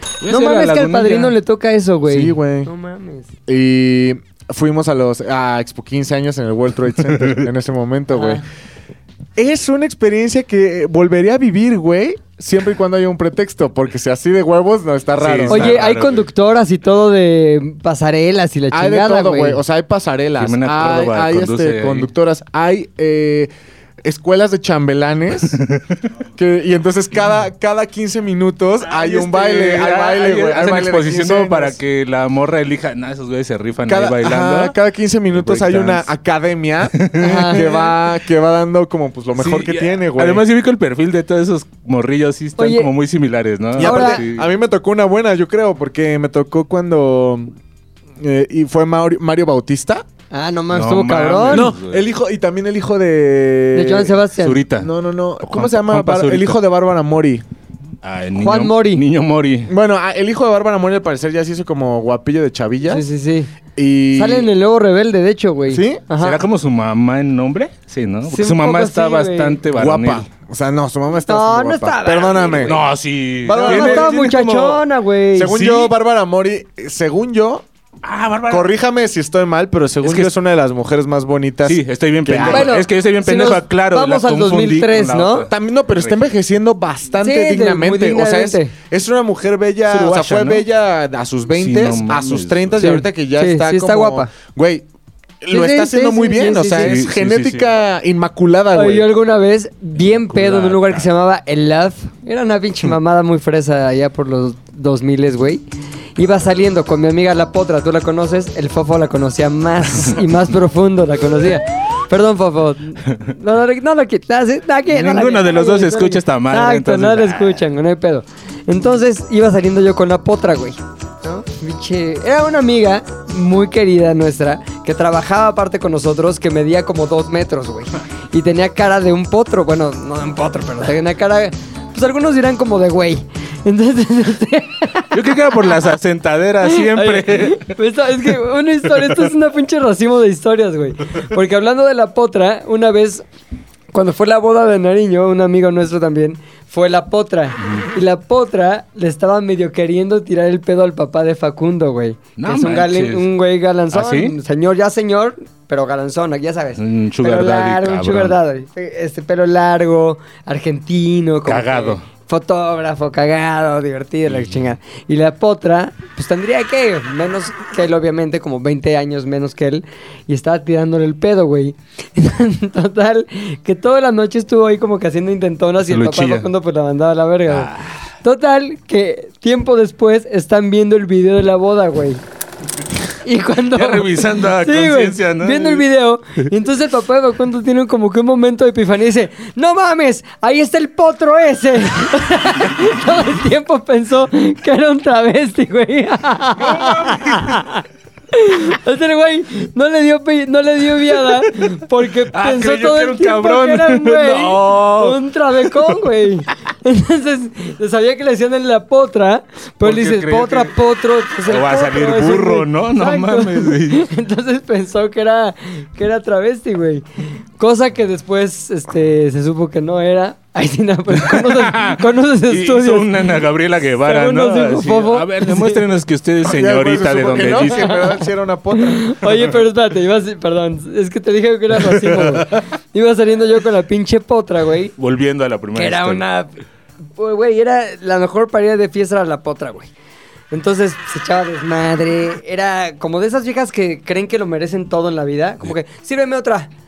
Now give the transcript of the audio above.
No mames que al padrino le toca eso, güey. Sí, güey. No mames. Y fuimos a los a Expo 15 años en el World Trade Center en ese momento, güey. Ajá. Es una experiencia que volveré a vivir, güey, siempre y cuando haya un pretexto, porque si así de huevos no está Sí, raro. está Oye, raro, hay güey. conductoras y todo de pasarelas y la hay Ah, de chingada, todo, güey. güey. O sea, hay pasarelas, Jimena hay, Córdoba hay, conduce este, ahí. conductoras, hay eh, escuelas de chambelanes. que- y entonces cada, cada 15 minutos hay este, un baile, hay baile, güey. Hay Hay una baile de exposición 15 como para años. que la morra elija. Nah, esos güeyes se rifan Cada, ahí bailando. ajá, cada 15 minutos hay una Breakdance. academia que va que va dando como pues lo mejor Sí, que y- tiene, güey. Además, yo vi que el perfil de todos esos morrillos sí están Oye, como muy similares, ¿no? y ahora- aparte, Sí. a mí me tocó una buena, yo creo, porque me tocó cuando eh, y fue Mauri- Mario Bautista. Ah, no mames, No estuvo mames. cabrón. No. El hijo y también el hijo de De Joan Sebastián. Zurita. No, no, no. O ¿Cómo Juan- se llama? Juan Bar- el Pazurita. hijo de Bárbara Mori. Ah, el niño- Juan Mori. Niño Mori. Bueno, ah, el hijo de Bárbara Mori al parecer ya se hizo como guapillo de chavillas. Sí, sí, sí. Y... Sale en el nuevo rebelde, de hecho, güey. ¿Sí? Ajá. ¿Será como su mamá en nombre? Sí, ¿no? Porque Sí, su un mamá poco está sí, güey. bastante varonil. Guapa. O sea, no, su mamá está No, guapa. no está varonil, Perdóname. No, sí. Bárbara Tiene- estaba tiene como- muchachona, güey. Según Sí. yo, Bárbara Mori, eh, según yo, Ah, Bárbara. Corríjame si estoy mal, pero según Es que yo es- es una de las mujeres más bonitas. Sí, estoy bien que pendejo. Bueno, es que yo estoy bien si pendejo, nos claro. la vamos al confundí con 2003, la ¿no? otra. También, no, pero está envejeciendo bastante Sí, de- dignamente. muy O sea, es, dignamente. es una mujer bella. Es uruguaya, o sea, fue ¿no? bella a sus 20, Sí, no a sus mames, 30 y güey. ahorita que ya Sí, está sí, está como- guapa. Güey, lo Sí, sí, está haciendo sí, muy sí, bien. sí, o sea, sí, es sí. genética inmaculada, Oye, güey. yo alguna vez, bien pedo de un lugar que Culata. se llamaba El Love, era una pinche mamada muy fresa allá por los 2000, güey. Iba saliendo con mi amiga La Potra, tú la conoces, el Fofo la conocía más y más profundo, la conocía. Perdón, Fofo. No, no, no lo qui- no, sí, no, aquí, no la Ninguno qui- de los no, dos no, escucha esta madre, Exacto, no la entonces, ah. escuchan, no hay pedo. Entonces iba saliendo yo con La Potra, güey. ¿no? Pinche- Era una amiga muy querida nuestra que trabajaba aparte con nosotros que medía como dos metros, güey. Y tenía cara de un potro. Bueno, no de un potro, pero tenía cara. Pues algunos dirán como de güey. Entonces, este, Yo creo que era por las asentaderas siempre. esto- es que una historia, esto es una pinche racimo de historias, güey. Porque hablando de la potra, una vez, cuando fue la boda de Nariño, un amigo nuestro también, fue la potra. Y la potra le estaba medio queriendo tirar el pedo al papá de Facundo, güey. No que es un, galen- manches. un güey galanzón. ¿Ah, sí? Señor, ya señor, pero galanzón, ya sabes. Un sugar Pelo daddy, largo, un cabrón. sugar daddy. Este pelo largo, argentino. como Cagado. que fotógrafo, cagado, divertido, la chingada. Y la potra, pues tendría que, menos que él, obviamente, como 20 años menos que él, y estaba tirándole el pedo, güey. Total, que toda la noche estuvo ahí como que haciendo intentonas y Se el lo papá chilla. Ah. Facundo, pues la mandaba a la verga, güey. Total, que tiempo después están viendo el video de la boda, güey. Y cuando. Ya revisando a güey, conciencia, ¿no? Viendo el video. Y entonces el papá de Facundo tiene como que un momento de epifanía y dice: ¡No mames! ¡Ahí está el potro ese! Todo el tiempo pensó que era un travesti, güey. O sea, el güey no le dio pe- no le dio viada porque Ah, pensó creyó todo que el era un tiempo cabrón. que era un güey, No. un trabecón, güey. Entonces, sabía que le decían en la potra, pero Porque le dices creyó potra, que- potro, pues el O va a potro salir es un burro, güey. ¿no? No mames, güey. Entonces pensó que era que era travesti, güey. Cosa que después este se supo que no era. Ay, sí, no, pero conoces, conoces Y hizo estudios. una Ana Gabriela Guevara, Según ¿no? nos dijo Así, Fofo. a ver, demuéstrenos que usted es Ya después se señorita de supo donde que no, que dice. en verdad sí era una potra. Oye, pero espérate, iba a- perdón, es que te dije que era racismo, güey. Iba saliendo yo con la pinche potra, güey. Volviendo a la primera Que era historia. una. Pues, Güey, era la mejor parida de fiesta era la potra, güey. Entonces se echaba desmadre. Era como de esas viejas que creen que lo merecen todo en la vida. Como que, sírveme otra.